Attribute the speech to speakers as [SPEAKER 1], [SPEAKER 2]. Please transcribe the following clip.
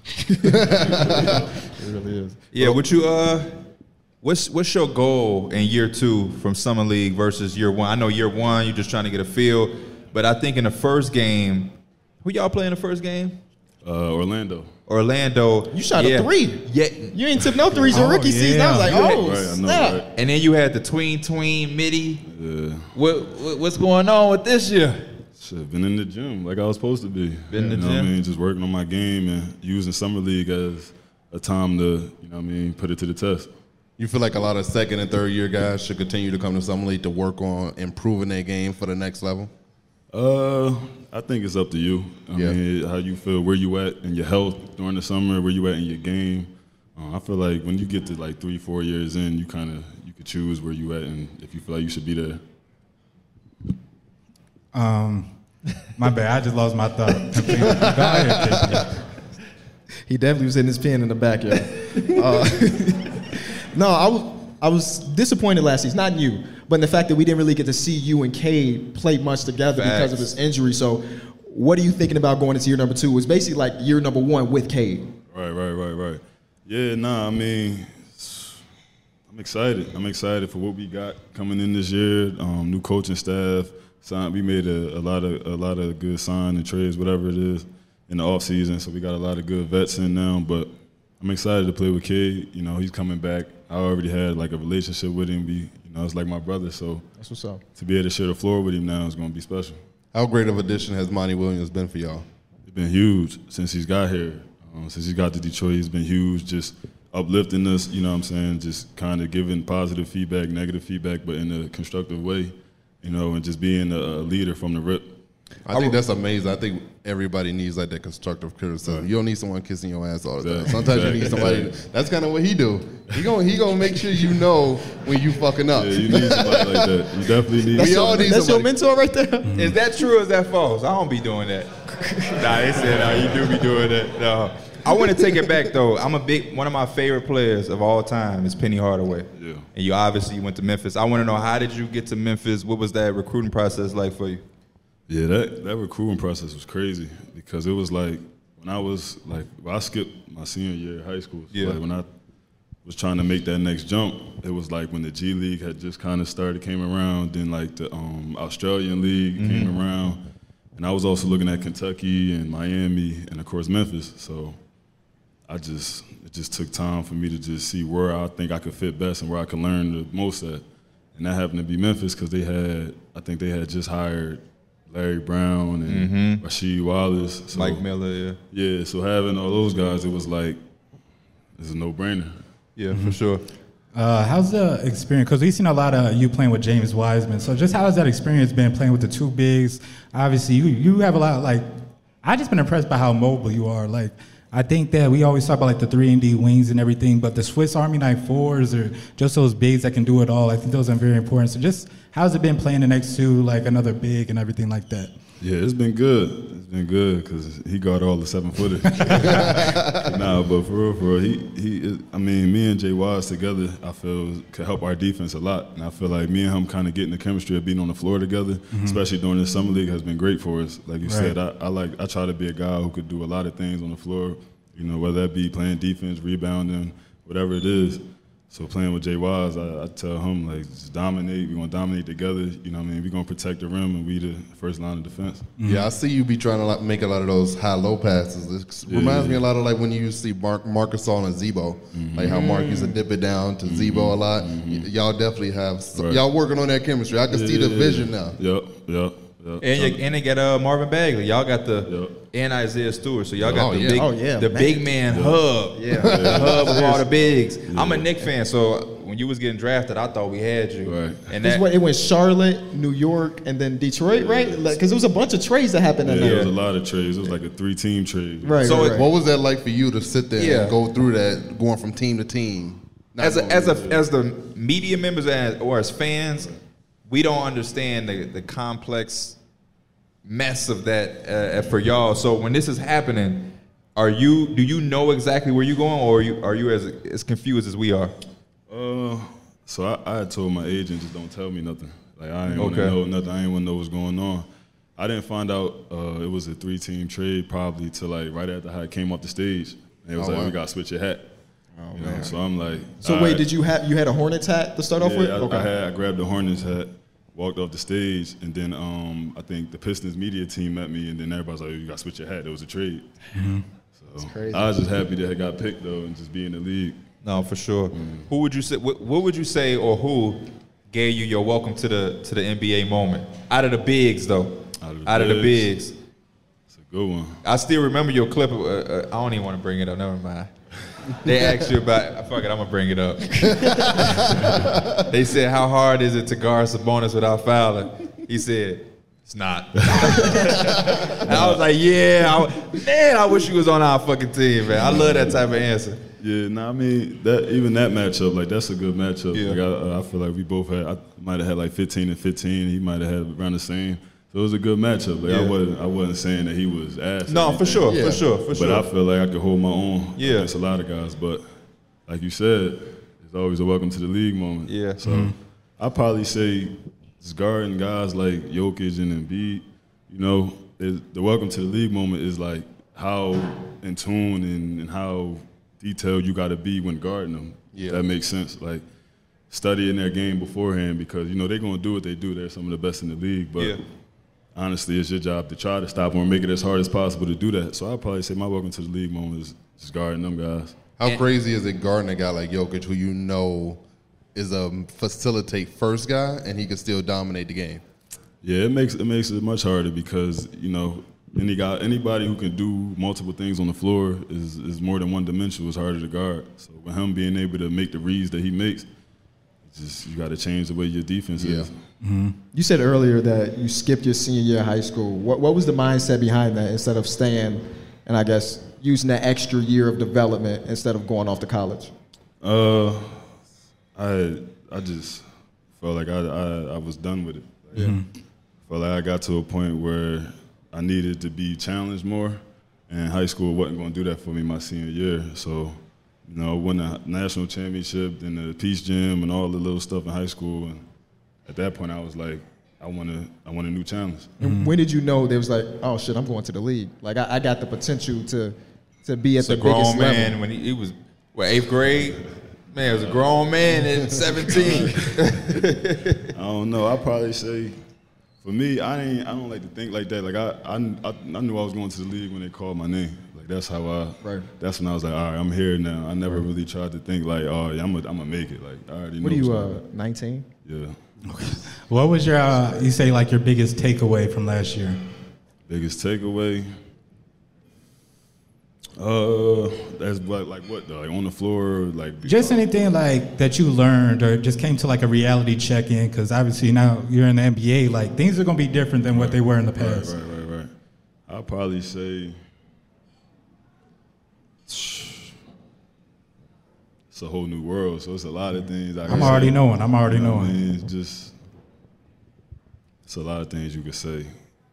[SPEAKER 1] Yeah. What you uh, what's what's your goal in year two from summer league versus year one? I know year one you're just trying to get a feel, but I think in the first game, who y'all play in the first game?
[SPEAKER 2] Uh, Orlando.
[SPEAKER 1] Orlando.
[SPEAKER 3] You shot a three.
[SPEAKER 1] Yeah.
[SPEAKER 3] You ain't took no threes your
[SPEAKER 4] Oh,
[SPEAKER 3] rookie season. I was
[SPEAKER 4] yeah.
[SPEAKER 3] like,
[SPEAKER 1] You
[SPEAKER 3] oh,
[SPEAKER 2] Right, I know,
[SPEAKER 3] snap.
[SPEAKER 2] right?
[SPEAKER 1] And then you had the tween tween midi.
[SPEAKER 2] Yeah.
[SPEAKER 1] What, what what's going on with this year?
[SPEAKER 2] Shit, been in the gym like I was supposed to be.
[SPEAKER 1] Been in the
[SPEAKER 2] you know What I
[SPEAKER 1] gym?
[SPEAKER 2] mean, just working on my game and using Summer League as a time to, you know, what I mean, put it to the test.
[SPEAKER 5] You feel like a lot of second and third year guys should continue to come to Summer League to work on improving their game for the next level?
[SPEAKER 2] Uh, I think it's up to you. I
[SPEAKER 5] Yeah.
[SPEAKER 2] mean, how you feel, where you at in your health during the summer, where you at in your game. Uh, I feel like when you get to like three, four years in, you kind of you could choose where you at and if you feel like you should be there.
[SPEAKER 4] My bad. Um, I just lost my thought. Completely. Go ahead, Jay.
[SPEAKER 3] He definitely was hitting his pen in the backyard. uh, no, I was I was disappointed last season. Not in you, but in the fact that we didn't really get to see you and Cade play much together because of
[SPEAKER 1] Facts.
[SPEAKER 3] his injury. So, what are you thinking about going into year number two? It was basically like year number one with Cade.
[SPEAKER 2] Right, right, right, right. Yeah, nah, I mean, it's- I'm excited. I'm excited for what we got coming in this year. Um, new coaching staff. Sign, we made a, a lot of a lot of good sign and trades, whatever it is, in the off season. So we got a lot of good vets in now. But I'm excited to play with Kid. You know, he's coming back. I already had like a relationship with him. We, you know, it's like my brother. So
[SPEAKER 3] That's what's up.
[SPEAKER 2] to be able to share the floor with him now is going to be special.
[SPEAKER 5] How great of addition has Monty Williams been for y'all?
[SPEAKER 2] It's been huge since he's got here. Um, since he got to Detroit, he's been huge, just uplifting us, you know what I'm saying? Just kind of giving positive feedback, negative feedback, but in a constructive way, you know, and just being a a leader from the rip.
[SPEAKER 5] I think that's amazing. I think everybody needs like that constructive criticism. You don't need someone kissing your ass all the time.
[SPEAKER 2] Exactly.
[SPEAKER 5] Sometimes you need somebody. That's kind of what he do. He gonna he gonna make sure you know when you fucking up.
[SPEAKER 2] Yeah, you need somebody like that. You definitely need
[SPEAKER 5] We
[SPEAKER 2] somebody. Mm-hmm.
[SPEAKER 5] all need
[SPEAKER 3] That's your
[SPEAKER 5] somebody.
[SPEAKER 3] mentor right there.
[SPEAKER 1] Mm-hmm. Is that true or is that false? I don't be doing that. nah, they said nah, you do be doing that. No. I want to take it back though. I'm a big one of my favorite players of all time is Penny Hardaway.
[SPEAKER 2] Yeah.
[SPEAKER 1] And you obviously went to Memphis. I want to know how did you get to Memphis? What was that recruiting process like for you?
[SPEAKER 2] Yeah, that that recruiting process was crazy because it was like when I was like well, I skipped my senior year of high school. So,
[SPEAKER 1] Yeah.
[SPEAKER 2] Like when I was trying to make that next jump, it was like when the G League had just kind of started came around. Then like the um, Australian League came around, and I was also looking at Kentucky and Miami and of course Memphis. So I just it just took time for me to just see where I think I could fit best and where I could learn the most at, and that happened to be Memphis because they had I think they had just hired Larry Brown and Rasheed Wallace,
[SPEAKER 1] Mm-hmm.
[SPEAKER 2] so,
[SPEAKER 1] Mike Miller, yeah.
[SPEAKER 2] Yeah, so having all those guys, it was like it's a no brainer.
[SPEAKER 1] Yeah, for sure.
[SPEAKER 4] Uh, how's the experience? Because we've seen a lot of you playing with James Wiseman. So just how has that experience been playing with the two bigs? Obviously, you you have a lot like I just been impressed by how mobile you are. Like I think that we always talk about like the three and D wings and everything, but the Swiss Army knife fours or just those bigs that can do it all. I think those are very important. So just how's it been playing the next two like another big and everything like that?
[SPEAKER 2] Yeah, it's been good. It's been good because he got all the seven footers. nah, but for real, for real, he he. Is, I mean, me and Jay Wise together, I feel could help our defense a lot, and I feel like me and him kind of getting the chemistry of being on the floor together, especially during the summer league, has been great for us. Like you said, I, I like I try to be a guy who could do a lot of things on the floor. You know, whether that be playing defense, rebounding, whatever it is. So playing with Jay Wise, I, I tell him like just dominate. We're gonna dominate together. You know what I mean? We're gonna protect the rim and we the first line of defense.
[SPEAKER 1] Mm-hmm.
[SPEAKER 5] Yeah, I see you be trying to like, make a lot of those high low passes. It reminds me a lot of like when you used to see Mark Marcus on and Zebo,
[SPEAKER 2] Mm-hmm.
[SPEAKER 5] like how Mark used to dip it down to Zebo a lot. Y- y'all definitely have s
[SPEAKER 2] Right.
[SPEAKER 5] y'all working on that chemistry. I can see the vision now.
[SPEAKER 2] Yep, yep, yep.
[SPEAKER 1] And you, and they got uh, Marvin Bagley. Y'all got the
[SPEAKER 2] Yep.
[SPEAKER 1] and Isaiah Stewart. So y'all got
[SPEAKER 5] Oh,
[SPEAKER 1] the
[SPEAKER 5] yeah.
[SPEAKER 1] big
[SPEAKER 3] Oh, yeah,
[SPEAKER 1] the
[SPEAKER 3] man.
[SPEAKER 1] big man hub. Yeah. The hub of all the bigs. I'm a Nick fan, so when you was getting drafted, I thought we had you.
[SPEAKER 2] Right.
[SPEAKER 1] And
[SPEAKER 3] This
[SPEAKER 1] that,
[SPEAKER 3] way, it went Charlotte, New York, and then Detroit, right? Because there was a bunch of trades that happened
[SPEAKER 2] yeah,
[SPEAKER 3] that
[SPEAKER 2] there
[SPEAKER 3] night.
[SPEAKER 2] was a lot of trades. It was like a three-team trade.
[SPEAKER 3] Right.
[SPEAKER 1] So
[SPEAKER 3] right,
[SPEAKER 1] it-
[SPEAKER 3] right.
[SPEAKER 5] What was that like for you to sit there
[SPEAKER 1] Yeah.
[SPEAKER 5] and go through that, going from team to team? Not
[SPEAKER 1] as a,
[SPEAKER 5] going-
[SPEAKER 1] as a, as the media members and or as fans, we don't understand the, the complex mess of that uh, for y'all. So when this is happening, are you do you know exactly where you're going, or are you are you as as confused as we are?
[SPEAKER 2] Uh, so I, I had told my agent just don't tell me nothing. Like I ain't want
[SPEAKER 1] Okay.
[SPEAKER 2] to know nothing. I ain't want to know what's going on. I didn't find out uh, it was a three-team trade probably till like right after I came off the stage. And it was
[SPEAKER 5] Oh,
[SPEAKER 2] like
[SPEAKER 5] wow.
[SPEAKER 2] we got to switch your hat. Oh, you know? So I'm like.
[SPEAKER 3] So wait, did you have you had a Hornets hat to start off with?
[SPEAKER 2] Yeah, I, I had I grabbed the Hornets hat, walked off the stage, and then um, I think the Pistons media team met me, and then everybody's like, "You got to switch your hat." It was a trade. So
[SPEAKER 3] Mm-hmm. crazy.
[SPEAKER 2] I was just happy that I got picked though, and just be in the league.
[SPEAKER 1] No, for sure. Who would you say? What, what would you say, or who gave you your welcome to the to the NBA moment? Out of the bigs, though.
[SPEAKER 2] Out of the
[SPEAKER 1] bigs.
[SPEAKER 2] bigs. It's a good one.
[SPEAKER 1] I still remember your clip. Of, uh, uh, I don't even want to bring it up. Never mind. They asked you about. Fuck it. I'm gonna bring it up. they said, "How hard is it to guard Sabonis without fouling?" He said, "It's not." and I was like, "Yeah, I w- man. I wish you was on our fucking team, man. I love that type of answer."
[SPEAKER 2] Yeah, no, I mean that even that matchup, like that's a good matchup.
[SPEAKER 1] Yeah.
[SPEAKER 2] Like I, I feel like we both had, I might have had like 15 and 15. He might have had around the same. So it was a good matchup. Like
[SPEAKER 1] Yeah.
[SPEAKER 2] I wasn't, I wasn't saying that he was ass. or
[SPEAKER 1] No, for
[SPEAKER 2] anything.
[SPEAKER 1] sure,
[SPEAKER 5] Yeah.
[SPEAKER 1] for sure, for
[SPEAKER 2] But
[SPEAKER 1] sure.
[SPEAKER 2] I feel like I could hold my own.
[SPEAKER 1] Yeah.
[SPEAKER 2] it's a lot of guys, but like you said, it's always a welcome to the league moment.
[SPEAKER 1] Yeah.
[SPEAKER 2] So I probably say just guarding guys like Jokic and Embiid. You know, it, the welcome to the league moment is like how in tune and, and how detailed you got to be when guarding them.
[SPEAKER 5] Yeah.
[SPEAKER 2] that makes sense. Like studying their game beforehand because you know they're gonna do what they do. They're some of the best in the league, but
[SPEAKER 1] Yeah.
[SPEAKER 2] honestly, it's your job to try to stop them and make it as hard as possible to do that. So I'd probably say my welcome to the league moment is just guarding them guys.
[SPEAKER 5] How crazy is it guarding a guy like Jokic, who you know is a facilitate first guy, and he can still dominate the game?
[SPEAKER 2] Yeah, it makes it makes it much harder because you know Any guy, anybody who can do multiple things on the floor is, is more than one dimensional. It's harder to guard. So with him being able to make the reads that he makes, it's just you got to change the way your defense
[SPEAKER 5] Yeah.
[SPEAKER 2] is. Mm-hmm.
[SPEAKER 3] Mm-hmm. You said earlier that you skipped your senior year of high school. What, what was the mindset behind that instead of staying and I guess using that extra year of development instead of going off to college?
[SPEAKER 2] Uh, I I just felt like I I, I was done with it. Yeah.
[SPEAKER 3] Mm-hmm.
[SPEAKER 2] Felt like I got to a point where I needed to be challenged more, and high school wasn't going to do that for me my senior year. So, you know, I won the national championship and the Peace Gym and all the little stuff in high school, and at that point I was like, I want to I want a new challenge.
[SPEAKER 1] Mm-hmm.
[SPEAKER 3] And when did you know there was like, oh shit, I'm going to the league? Like I, I got the potential to to be at
[SPEAKER 1] It's
[SPEAKER 3] the
[SPEAKER 1] a grown
[SPEAKER 3] biggest
[SPEAKER 1] man
[SPEAKER 3] level.
[SPEAKER 1] when he, he was what eighth grade. Man, it was a grown man at seventeen.
[SPEAKER 2] I don't know. I probably say, for me, I ain't. I don't like to think like that. Like I, I, I, I knew I was going to the league when they called my name. Like that's how I.
[SPEAKER 3] Right.
[SPEAKER 2] That's when I was like, all right, I'm here now. I never really tried to think like, oh yeah, I'm gonna, I'm gonna make it. Like I already.
[SPEAKER 3] What are
[SPEAKER 2] knew
[SPEAKER 3] you,
[SPEAKER 2] it
[SPEAKER 3] uh,
[SPEAKER 2] was
[SPEAKER 3] 19?
[SPEAKER 2] gonna- yeah.
[SPEAKER 4] What was your, uh, you say, like your biggest takeaway from last year?
[SPEAKER 2] Biggest takeaway. Uh, that's like like what though? Like on the floor, like
[SPEAKER 4] Just anything like that you learned or just came to like a reality check in because obviously now you're in the NBA, like things are going to be different than what they were in the
[SPEAKER 2] Right,
[SPEAKER 4] past.
[SPEAKER 2] right, right, right. I'll probably say it's a whole new world, so it's a lot of things. I
[SPEAKER 4] Mm. I'm already knowing, I'm already
[SPEAKER 2] I
[SPEAKER 4] knowing.
[SPEAKER 2] mean, it's just it's a lot of things you could say.